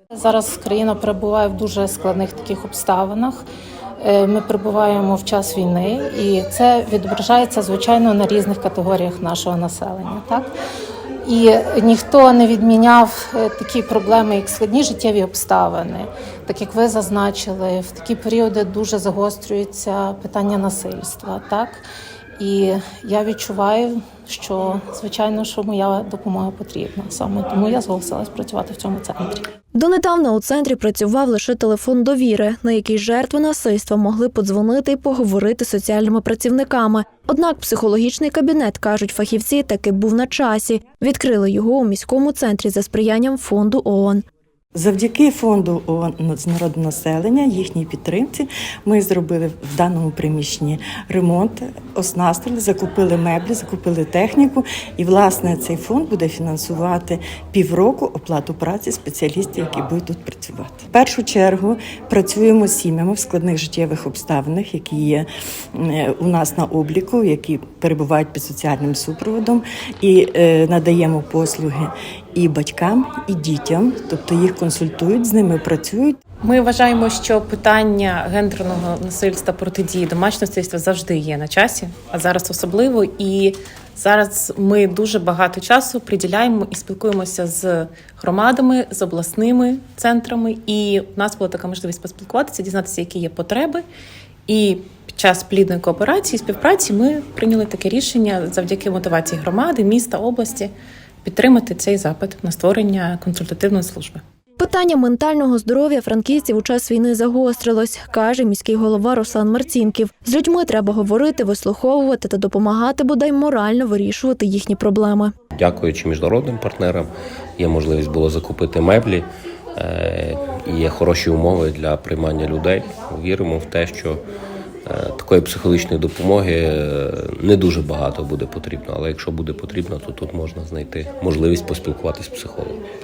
Зараз країна перебуває в дуже складних таких обставинах. Е, Ми перебуваємо в час війни, і це відображається звичайно на різних категоріях нашого населення. Так і ніхто не відміняв е, такі проблеми, як складні життєві обставини, так як ви зазначили, в такі періоди дуже загострюється питання насильства. Так і я відчуваю, що звичайно, що моя допомога потрібна саме тому я зголосилась працювати в цьому центрі. Донедавна у центрі працював лише телефон довіри, на який жертви насильства могли подзвонити і поговорити з соціальними працівниками. Однак психологічний кабінет, кажуть фахівці, таки був на часі. Відкрили його у міському центрі за сприянням фонду ООН. Завдяки фонду ООН з народонаселення, їхній підтримці, ми зробили в даному приміщенні ремонт, оснастили, закупили меблі, закупили техніку. І власне цей фонд буде фінансувати півроку оплату праці спеціалістів, які будуть тут працювати. В першу чергу працюємо з сім'ями в складних життєвих обставинах, які є е, у нас на обліку, які перебувають під соціальним супроводом, і е, надаємо послуги і батькам, і дітям, тобто їх консультують, з ними працюють. Ми вважаємо, що питання гендерного насильства протидії домашнього насильства завжди є на часі, а зараз особливо. І зараз ми дуже багато часу приділяємо і спілкуємося з громадами, з обласними центрами. І в нас була така можливість поспілкуватися, дізнатися, які є потреби. І під час плідної кооперації, співпраці ми прийняли таке рішення завдяки мотивації громади, міста, області підтримати цей запит на створення консультативної служби. Питання ментального здоров'я франківців у час війни загострилось, каже міський голова Руслан Марцінків. З людьми треба говорити, вислуховувати та допомагати бодай морально вирішувати їхні проблеми. Дякуючи міжнародним партнерам, є можливість було закупити меблі, е, і є хороші умови для приймання людей. Віримо в те, що такої психологічної допомоги е, не дуже багато буде потрібно, але якщо буде потрібно, то тут можна знайти можливість поспілкуватися з психологом.